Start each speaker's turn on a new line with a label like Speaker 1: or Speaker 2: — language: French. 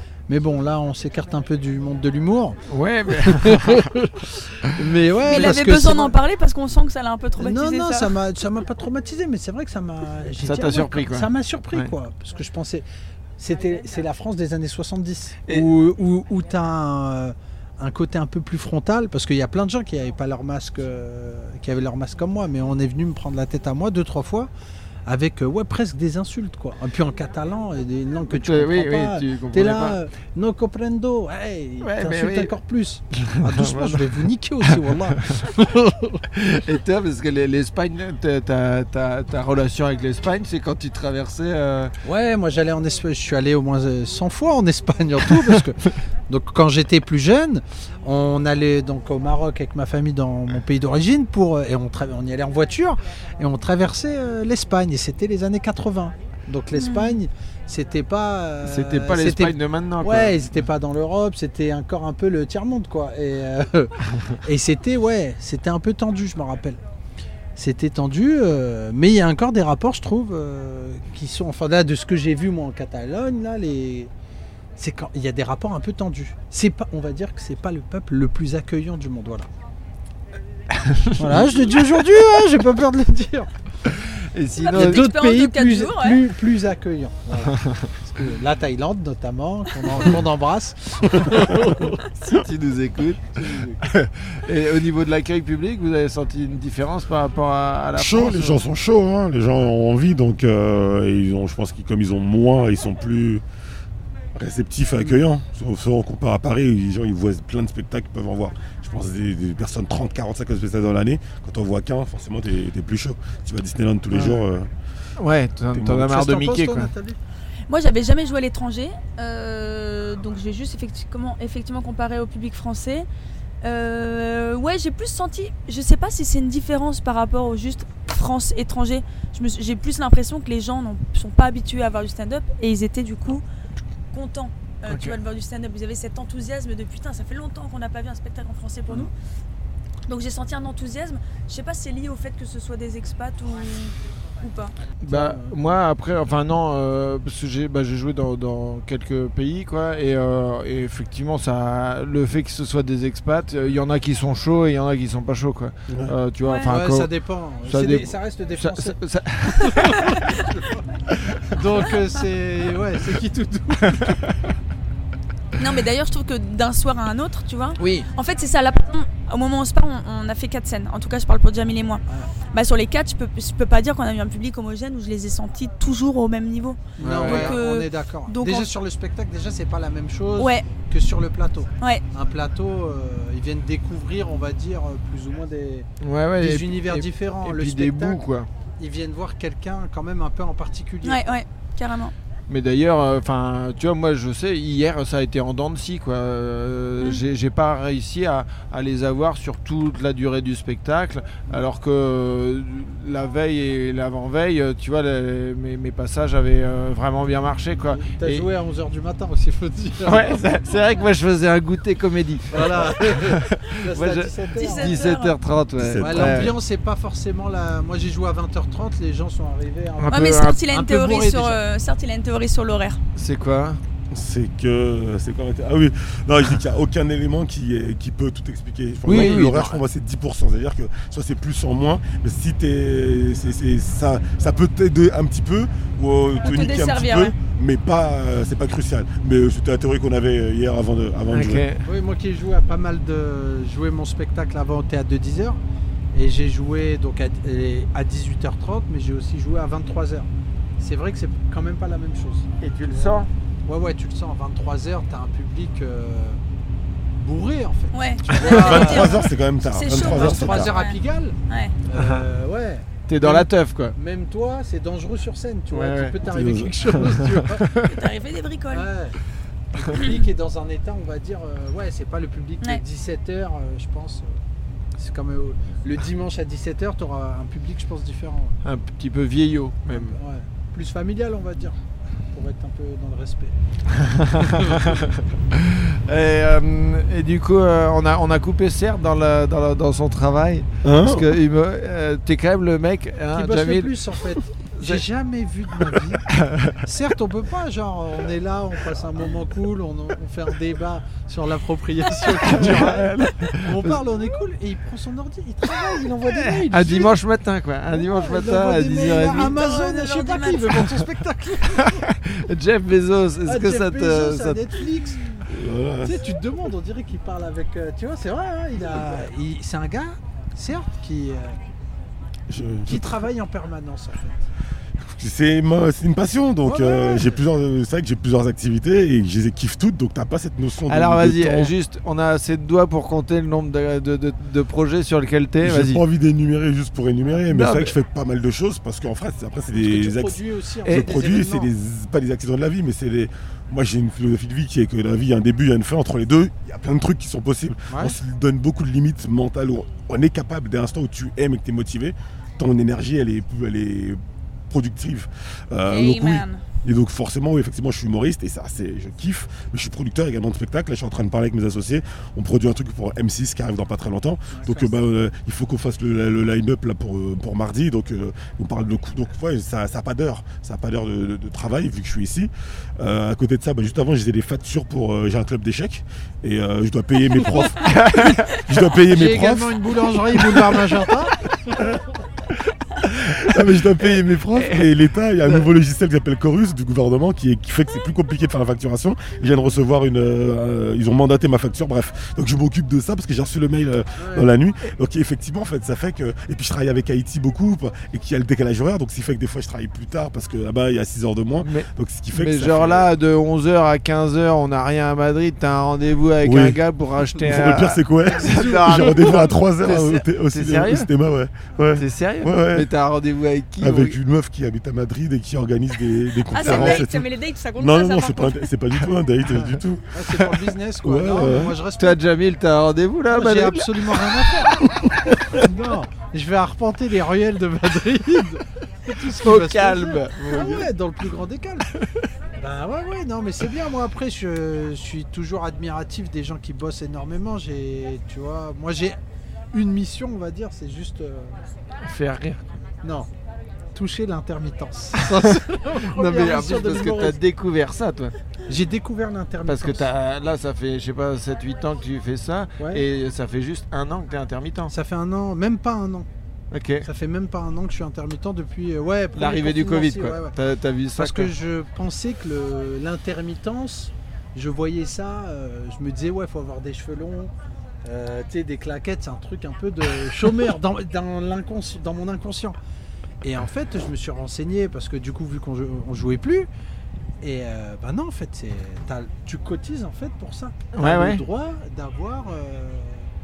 Speaker 1: Mais bon, là, on s'écarte un peu du monde de l'humour.
Speaker 2: Ouais, mais
Speaker 1: Mais ouais,
Speaker 3: Mais il
Speaker 1: parce
Speaker 3: avait
Speaker 1: que
Speaker 3: besoin
Speaker 1: c'est-
Speaker 3: d'en parler parce qu'on sent que ça l'a un peu traumatisé.
Speaker 1: Non, non,
Speaker 3: ça.
Speaker 1: ça m'a ça m'a pas traumatisé, mais c'est vrai que ça m'a. j'ai
Speaker 2: Ça
Speaker 1: dit,
Speaker 2: t'a
Speaker 1: ah ouais,
Speaker 2: surpris,
Speaker 1: quand-
Speaker 2: quoi.
Speaker 1: Ça m'a surpris,
Speaker 2: Ouais.
Speaker 1: quoi. Parce que je pensais.
Speaker 3: Ah
Speaker 1: C'était c'est la France des années 70
Speaker 2: Et-
Speaker 1: où où, où t'as un, un côté un peu plus frontal parce qu'il y a plein de gens qui avaient pas leur masque euh, qui avaient leur masque comme moi mais on est venu me prendre la tête à moi deux trois fois avec euh, ouais presque des insultes quoi et puis en catalan et des langues que tu comprends
Speaker 2: Euh, oui,
Speaker 1: pas
Speaker 2: oui, tu comprends
Speaker 1: T'es là,
Speaker 2: pas.
Speaker 1: euh, no comprendo, ouais, il
Speaker 2: Ouais, mais
Speaker 1: t'insulte
Speaker 2: oui.
Speaker 1: encore plus. Ah, doucement, je vais vous niquer aussi, wallah.
Speaker 2: Et toi, parce que les- l'Espagne, ta- ta- ta ta relation avec l'Espagne, c'est quand tu traversais. euh,
Speaker 1: Ouais, moi j'allais en Espagne, je suis allé au moins euh, 100 fois en Espagne en tout parce que donc quand j'étais plus jeune, on allait donc au Maroc avec ma famille dans mon pays d'origine pour euh, et on, tra- on y allait en voiture et on traversait euh, l'Espagne et c'était les années 80. Donc l'Espagne, c'était pas euh,
Speaker 2: Hmm. C'était pas l'Espagne de maintenant. quoi.
Speaker 1: Ouais, ils étaient pas dans l'Europe, c'était encore un peu le tiers-monde, quoi. Et, euh, et c'était, ouais, c'était un peu tendu, je me rappelle. C'était tendu, euh, mais il y a encore des rapports, je trouve, euh, qui sont, enfin là, de ce que j'ai vu moi en Catalogne, là, les... C'est quand il y a des rapports un peu tendus. C'est pas, on va dire que c'est pas le peuple le plus accueillant du monde, voilà. voilà, je le dis aujourd'hui, hein, j'ai pas peur de le dire.
Speaker 2: Et
Speaker 1: Il y a
Speaker 2: sinon,
Speaker 1: d'autres
Speaker 3: Expérience de
Speaker 1: pays
Speaker 3: quatre
Speaker 1: plus,
Speaker 3: jours, ouais.
Speaker 1: plus, plus accueillants. Voilà. Parce que la Thaïlande notamment, qu'on en- qu'on embrasse.
Speaker 2: si tu nous écoutes. Et au niveau de l'accueil public, vous avez senti une différence par rapport à, à la
Speaker 4: Chaud,
Speaker 2: France euh.
Speaker 4: les gens sont chauds, hein, les gens ont envie, donc euh, et ils ont, je pense qu'ils comme ils ont moins, ils sont plus réceptifs et accueillants. Sauf sauf qu'on compare à Paris, où les gens ils voient plein de spectacles, ils peuvent en voir. Je pense des, des personnes 30, 40, 50 spectacles dans l'année. Quand on voit qu'un, forcément t'es t'es plus chaud. Tu vas à Disneyland tous les
Speaker 2: Ouais.
Speaker 4: jours. euh,
Speaker 2: Ouais, t'en t'en as marre de Mickey quoi.
Speaker 3: Moi, j'avais jamais joué à l'étranger, euh, donc j'ai juste effectivement, effectivement comparé au public français. Euh, ouais, j'ai plus senti. Je sais pas si c'est une différence par rapport au juste France-étranger. Je me suis- J'ai plus l'impression que les gens n'ont- sont pas habitués à voir du stand-up et ils étaient du coup content. euh,
Speaker 2: Ok.
Speaker 3: Tu vas le voir du stand-up. Vous avez cet enthousiasme de putain, ça fait longtemps qu'on n'a pas vu un spectacle en français pour
Speaker 2: Mhm.
Speaker 3: nous. Donc j'ai senti un enthousiasme. Je sais pas si c'est lié au fait que ce soit des expats ou, ou pas.
Speaker 2: Bah, moi, après, enfin, non, euh, parce que j'ai bah, j'ai joué dans, dans quelques pays, quoi, et, euh, et effectivement, ça, le fait que ce soit des expats, euh, il y en a qui sont chauds et il y en a qui sont pas chauds, quoi.
Speaker 4: Ouais.
Speaker 2: Euh, tu vois,
Speaker 3: Ouais.
Speaker 2: enfin,
Speaker 1: Ouais,
Speaker 2: quand-
Speaker 1: ça dépend.
Speaker 2: ça
Speaker 1: C'est des-
Speaker 2: dépend.
Speaker 1: ça reste des
Speaker 2: ça-
Speaker 1: Français.
Speaker 2: ça- ça-
Speaker 1: Donc euh, c'est ouais, c'est qui tout doux.
Speaker 3: Non, mais d'ailleurs, je trouve que d'un soir à un autre, tu vois.
Speaker 1: Oui.
Speaker 3: En fait, c'est ça. Là, on- au moment où on se parle, on, on a fait quatre scènes. En tout cas, je parle pour Jamil et moi.
Speaker 1: Ah.
Speaker 3: Bah, sur les quatre, je peux, je peux pas dire qu'on a eu un public homogène où je les ai sentis toujours au même niveau.
Speaker 1: Non,
Speaker 2: Ouais.
Speaker 1: ouais,
Speaker 3: Donc, euh,
Speaker 1: on est d'accord.
Speaker 3: donc
Speaker 1: Déjà
Speaker 3: en-
Speaker 1: sur le spectacle, déjà c'est pas la même chose
Speaker 3: Ouais,
Speaker 1: que sur le plateau.
Speaker 3: ouais.
Speaker 1: Un plateau, euh, ils viennent découvrir, on va dire euh, plus ou moins des,
Speaker 2: ouais, ouais,
Speaker 1: des
Speaker 2: et puis-
Speaker 1: univers
Speaker 2: et-
Speaker 1: différents.
Speaker 2: et
Speaker 1: le
Speaker 2: puis des
Speaker 1: spectacle,
Speaker 2: bouts, quoi.
Speaker 1: ils viennent voir quelqu'un quand même un peu en particulier.
Speaker 3: Ouais, ouais, carrément.
Speaker 2: Mais d'ailleurs, euh, enfin, tu vois, moi, je sais, hier, ça a été en dents de scie, quoi. Euh,
Speaker 3: Mm.
Speaker 2: J'ai j'ai pas réussi à, à les avoir sur toute la durée du spectacle, alors que euh, la veille et l'avant-veille, euh, tu vois, les- mes, mes passages avaient euh, vraiment bien marché, quoi.
Speaker 1: T'as
Speaker 2: Et-
Speaker 1: joué à 11h du matin aussi, faut dire.
Speaker 2: Ouais, c'est c'est vrai que moi, je faisais un goûter comédie.
Speaker 1: Voilà. Là,
Speaker 2: Moi,
Speaker 1: c'est
Speaker 2: je-
Speaker 1: à 17 heures.
Speaker 3: 17.
Speaker 2: 17h30, ouais.
Speaker 4: 17h30.
Speaker 1: Ouais, L'ambiance c'est pas forcément la. Moi j'ai joué à 20h30, les gens sont arrivés. à-
Speaker 2: Un
Speaker 3: Ouais,
Speaker 2: peu-
Speaker 3: mais certes, il a
Speaker 1: un
Speaker 3: une
Speaker 1: peu bourré
Speaker 3: théorie sur,
Speaker 1: déjà.
Speaker 3: euh, certes, il a une théorie sur l'horaire.
Speaker 2: C'est quoi
Speaker 4: C'est que. C'est quoi la thé- Ah oui, non, je dis qu'il n'y a aucun élément qui, est- qui peut tout expliquer. Je pense
Speaker 2: Oui,
Speaker 4: que
Speaker 2: oui, oui,
Speaker 4: l'horaire,
Speaker 2: non.
Speaker 4: pour moi, c'est 10%. C'est-à-dire que soit c'est plus, soit moins. Mais si t'es. c'est- c'est- ça, ça peut t'aider un petit peu ou euh,
Speaker 3: peut
Speaker 4: te niquer un petit
Speaker 3: desservir,
Speaker 4: peu,
Speaker 3: ouais.
Speaker 4: mais pas, euh, c'est pas crucial. Mais c'était la théorie qu'on avait euh, hier avant de, avant de
Speaker 2: Ok.
Speaker 4: jouer.
Speaker 1: Oui, moi qui ai joué à pas mal de. joué mon spectacle avant au théâtre de 10h. Et j'ai joué donc à, et à 18h30, mais j'ai aussi joué à 23h. C'est vrai que c'est quand même pas la même chose.
Speaker 2: Et tu le
Speaker 1: sens Ouais, ouais, tu le sens, à 23h, t'as un public euh, bourré en fait.
Speaker 3: Ouais.
Speaker 1: vois,
Speaker 3: J'allais dire.
Speaker 4: 23h, c'est quand même tard.
Speaker 3: Ah, C'est chaud,
Speaker 4: 23h, c'est
Speaker 1: 23h
Speaker 4: tard.
Speaker 1: à Pigalle,
Speaker 3: Ouais.
Speaker 1: euh, ouais.
Speaker 2: T'es dans la teuf, quoi.
Speaker 1: Même toi, c'est dangereux sur scène, tu vois.
Speaker 2: Ouais,
Speaker 1: tu
Speaker 2: ouais.
Speaker 1: peux t'arriver
Speaker 4: C'est
Speaker 1: quelque chose, tu vois.
Speaker 3: T'es arrivé des bricoles.
Speaker 1: Ouais. Le public est dans un état, on va dire, euh, ouais, c'est pas le public
Speaker 3: Ouais.
Speaker 1: de 17h, je pense. euh, c'est comme euh, le dimanche à 17h, tu auras un public, je pense, différent. ouais.
Speaker 2: Un petit peu vieillot, même.
Speaker 1: Ouais. Plus familial, on va dire, pour être un peu dans le respect.
Speaker 2: et, euh, et du coup, euh, on, a, on a coupé Serre dans, la- dans, la- dans son travail.
Speaker 4: Hein
Speaker 2: Parce que il me- euh, t'es quand même le mec, hein,
Speaker 1: Qui bosse le
Speaker 2: Jamil.
Speaker 1: plus, en fait J'ai jamais vu de ma vie. Certes, on peut pas, genre, on est là, on passe un moment cool, on, on fait un débat sur l'appropriation culturelle. On parle, on est cool, et il prend son ordi, il travaille, il envoie des mails.
Speaker 2: Un
Speaker 1: je suis
Speaker 2: dimanche matin, quoi. Un dimanche
Speaker 1: Il
Speaker 2: matin
Speaker 1: envoie
Speaker 2: à
Speaker 1: Ah, des mails à
Speaker 2: 10h30.
Speaker 1: Amazon,
Speaker 3: Putain,
Speaker 1: à je sais
Speaker 3: l'heure
Speaker 1: pas
Speaker 3: du
Speaker 1: qui, il veut
Speaker 3: mat.
Speaker 1: vendre son spectacle.
Speaker 2: Jeff Bezos, est-ce
Speaker 1: à
Speaker 2: que
Speaker 1: Ah, Jeff
Speaker 2: ça te.
Speaker 1: Bezos,
Speaker 2: ça
Speaker 1: à
Speaker 2: te-
Speaker 1: Netflix.
Speaker 4: Voilà.
Speaker 1: tu sais, tu te demandes, on dirait qu'il parle avec. euh, tu vois, c'est vrai, hein, il a. il- c'est un gars, certes, qui, euh,
Speaker 4: Je-
Speaker 1: qui travaille en permanence, en fait.
Speaker 4: C'est ma- c'est une passion, donc
Speaker 1: Ouais, ouais,
Speaker 4: euh,
Speaker 1: ouais.
Speaker 4: j'ai plusieurs. euh, C'est vrai que j'ai plusieurs activités et que je les kiffe toutes, donc t'as pas cette notion de.
Speaker 2: Alors
Speaker 4: de
Speaker 2: vas-y,
Speaker 4: temps.
Speaker 2: euh, juste, on a assez de doigts pour compter le nombre de, de- de- de projets sur lesquels t'es.
Speaker 4: J'ai
Speaker 2: Eh, Vas-y.
Speaker 4: pas envie d'énumérer juste pour énumérer, mais
Speaker 2: Non,
Speaker 4: c'est vrai
Speaker 2: mais-
Speaker 4: que je fais pas mal de choses parce qu'en fait, c'est- après, c'est
Speaker 1: Parce que
Speaker 4: des
Speaker 1: tu
Speaker 4: acc-
Speaker 1: produis aussi.
Speaker 2: Et-
Speaker 1: en fait,
Speaker 4: Je
Speaker 2: des
Speaker 4: produis, c'est des, pas des accidents de la vie, mais c'est des. Moi, j'ai une philosophie de vie qui est que la vie, il y a un début, il y a une fin. Entre les deux, il y a plein de trucs qui sont possibles.
Speaker 2: Ouais.
Speaker 4: On se donne beaucoup de limites mentales. Où on est capable, dès l'instant où tu aimes et que tu es motivé, ton énergie, elle est, elle est productive. Euh, donc, oui.
Speaker 3: Amen.
Speaker 4: Et donc forcément, oui, effectivement, je suis humoriste et ça, c'est, je kiffe. Mais je suis producteur également de spectacle. Là, je suis en train de parler avec mes associés. On produit un truc pour M6 qui arrive dans pas très longtemps. Donc, euh, bah, euh, il faut qu'on fasse le, le line-up là pour, euh, pour mardi. Donc, euh, on parle de coup. Donc, ouais, ça, ça a pas d'heure. Ça a pas d'heure de, de- de travail vu que je suis ici. Euh, à côté de ça, bah, juste avant, j'ai des factures pour. euh, j'ai un club d'échecs et euh, je dois payer mes profs. je dois payer
Speaker 1: J'ai
Speaker 4: mes profs.
Speaker 1: également une boulangerie boulevard Magenta.
Speaker 4: Ah, mais je dois payer mes profs et l'État, il y a un nouveau logiciel qui s'appelle Chorus du gouvernement qui, est- qui fait que c'est plus compliqué de faire la facturation. Ils viennent recevoir une. euh, euh, ils ont mandaté ma facture, bref. Donc je m'occupe de ça parce que j'ai reçu le mail euh, dans la nuit. Donc effectivement, en fait, ça fait que. Et puis je travaille avec Haïti beaucoup et qu'il y a le décalage horaire. Donc ce qui fait que des fois je travaille plus tard parce que là-bas il y a 6 heures de moins.
Speaker 2: Mais,
Speaker 4: Donc ce qui fait
Speaker 2: mais
Speaker 4: que. ça
Speaker 2: genre
Speaker 4: fait-
Speaker 2: là, de 11h à 15h, on n'a rien à Madrid, t'as un rendez-vous avec
Speaker 4: Oui.
Speaker 2: un gars pour acheter un.
Speaker 4: Le pire, c'est quoi
Speaker 2: Non,
Speaker 4: J'ai rendez-vous à 3
Speaker 2: T'es
Speaker 4: heures au,
Speaker 2: sé-
Speaker 4: thé- au
Speaker 2: t'es
Speaker 4: cinéma- au
Speaker 2: sérieux
Speaker 4: cinéma, ouais. ouais.
Speaker 2: T'es sérieux
Speaker 4: Ouais, ouais.
Speaker 2: Mais t'as un rendez-vous avec qui
Speaker 4: Avec une meuf qui habite à Madrid et qui organise des, des
Speaker 3: Ah, ça
Speaker 4: conférences. et
Speaker 3: met,
Speaker 4: tout.
Speaker 3: ça met les dates, ça compte
Speaker 4: Non,
Speaker 3: pas,
Speaker 4: non,
Speaker 3: ça,
Speaker 4: non,
Speaker 3: par
Speaker 4: c'est pas,
Speaker 3: contre.
Speaker 4: un- c'est pas du tout un date, euh, du tout.
Speaker 1: Ah, c'est pour le business, quoi.
Speaker 4: Ouais,
Speaker 1: non,
Speaker 4: ouais.
Speaker 1: mais moi, je respecte.
Speaker 2: Toi, Jamil, t'as un rendez-vous là, à
Speaker 1: J'ai
Speaker 2: Madrid
Speaker 1: absolument rien à faire. non, je vais arpenter les ruelles de Madrid. Et tout ce qui
Speaker 2: Au
Speaker 1: va se passer.
Speaker 2: calme
Speaker 1: Ah ouais, dans le plus grand des calmes. Bah ouais, ouais, non, mais c'est bien. Moi, après, je suis toujours admiratif des gens qui bossent énormément. J'ai, tu vois, moi, j'ai une mission, on va dire, c'est juste. euh,
Speaker 2: Faire rire.
Speaker 1: non, toucher l'intermittence.
Speaker 2: Non, mais
Speaker 1: Première
Speaker 2: en
Speaker 1: mission
Speaker 2: plus,
Speaker 1: de
Speaker 2: parce que t'as
Speaker 1: l'humoriste.
Speaker 2: découvert ça, toi.
Speaker 1: J'ai découvert l'intermittence.
Speaker 2: Parce que t'as- là, ça fait, je sais pas, 7-8 ans que tu fais ça.
Speaker 1: Ouais.
Speaker 2: Et ça fait juste un an que t'es intermittent.
Speaker 1: Ça fait un an, même pas un an.
Speaker 2: Ok.
Speaker 1: Ça fait même pas un an que je suis intermittent depuis. euh, Ouais, premier
Speaker 2: L'arrivée du
Speaker 1: confinement,
Speaker 2: Covid,
Speaker 1: si,
Speaker 2: quoi.
Speaker 1: ouais, ouais.
Speaker 2: T'as- T'as vu ça
Speaker 1: Parce
Speaker 2: quoi.
Speaker 1: que je pensais que le- l'intermittence, je voyais ça, euh, je me disais, ouais, faut avoir des cheveux longs, euh, tu sais, des claquettes, c'est un truc un peu de chômeur dans, dans, l'inconsci- dans mon inconscient. Et en fait, je me suis renseigné parce que du coup, vu qu'on jou- on jouait plus, et euh, ben non, en fait, c'est- t'as- tu cotises en fait pour ça. T'as
Speaker 2: Ouais,
Speaker 1: le
Speaker 2: ouais.
Speaker 1: droit d'avoir. euh,